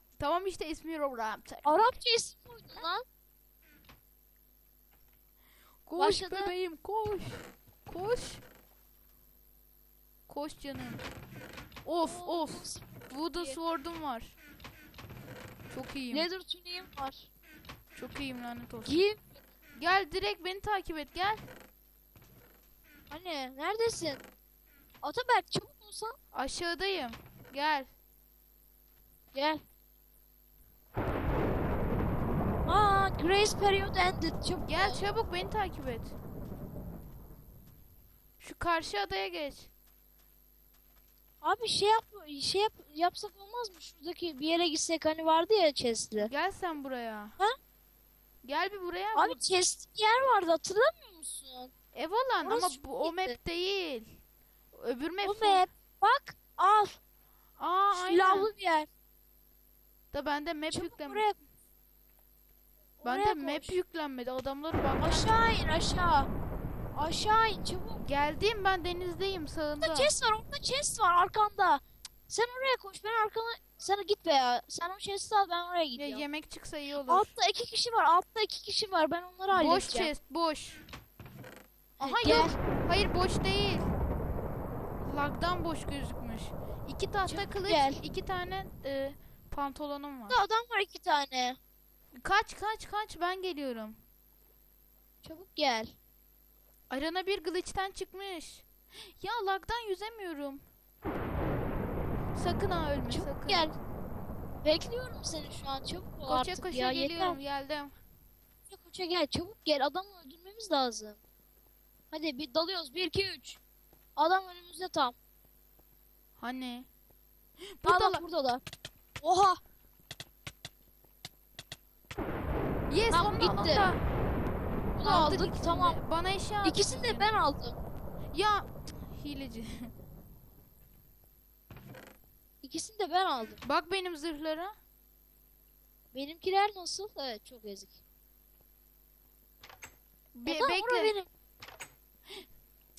Tamam işte ismi Herobrine Teknik. Arapça isim koydun lan. Koş Başladı. bebeğim koş. Koş. Koş canım. Of Oo, of. Wooden. Sword'um var. Çok iyiyim. Leather tuniğim var. Çok iyiyim lanet olsun. Giy. Gel direkt beni takip et gel. Hani neredesin? Ataberk çabuk olsan. Aşağıdayım. Gel. Gel. Aa, Grace period ended. Çabuk Gel çabuk beni takip et. Şu karşı adaya geç. Abi şey yap, şey yap, yapsak olmaz mı? Şuradaki bir yere gitsek hani vardı ya chest'li. Gel sen buraya. Ha? Gel bir buraya. Abi chest yer vardı hatırlamıyor musun? Ev olan ama Orası bu o iyiydi. map değil. Öbür map. O map. Bak al. Aa Şu aynen. bir yer. Da bende map Çabuk yüklenmedi. oraya. Bende map koş. yüklenmedi. Adamları bak. Aşağı in aşağı. Aşağı in çabuk. Geldim ben denizdeyim sağında. Orada chest var orada chest var arkanda. Sen oraya koş ben arkana. Sen git be ya. Sen o chest'i al ben oraya Ya gidiyorum. yemek çıksa iyi olur. Altta iki kişi var. Altta iki kişi var. Ben onları boş halledeceğim. chest boş. Aha Gel. yok. Hayır boş değil. Lagdan boş gözükmüş. İki tahta Çabuk kılıç, gel. iki tane e, pantolonum var. Burada adam var iki tane. Kaç kaç kaç ben geliyorum. Çabuk gel. Arana bir glitch'ten çıkmış. Ya lagdan yüzemiyorum. Sakın ha ölme Çabuk sakın. gel. Bekliyorum seni şu an. Çabuk ol Koşa artık koşa ya. geliyorum Yeter. geldim. Koşa koşa gel. Çabuk gel. Adamı öldürmemiz lazım. Hadi bir dalıyoruz. 1 2 3. Adam önümüzde tam. Hani? Burada Buradalar. buradalar. Oha. Yes Tamam, onda, gitti. onda. Bunu Aldık aldık. de. Tamam. Bana eşya at. İkisini de ben aldım. Ya hileci. İkisini de ben aldım. Bak benim zırhlara. Benimkiler nasıl? Evet çok ezik. Be- Adam, bekle. benim.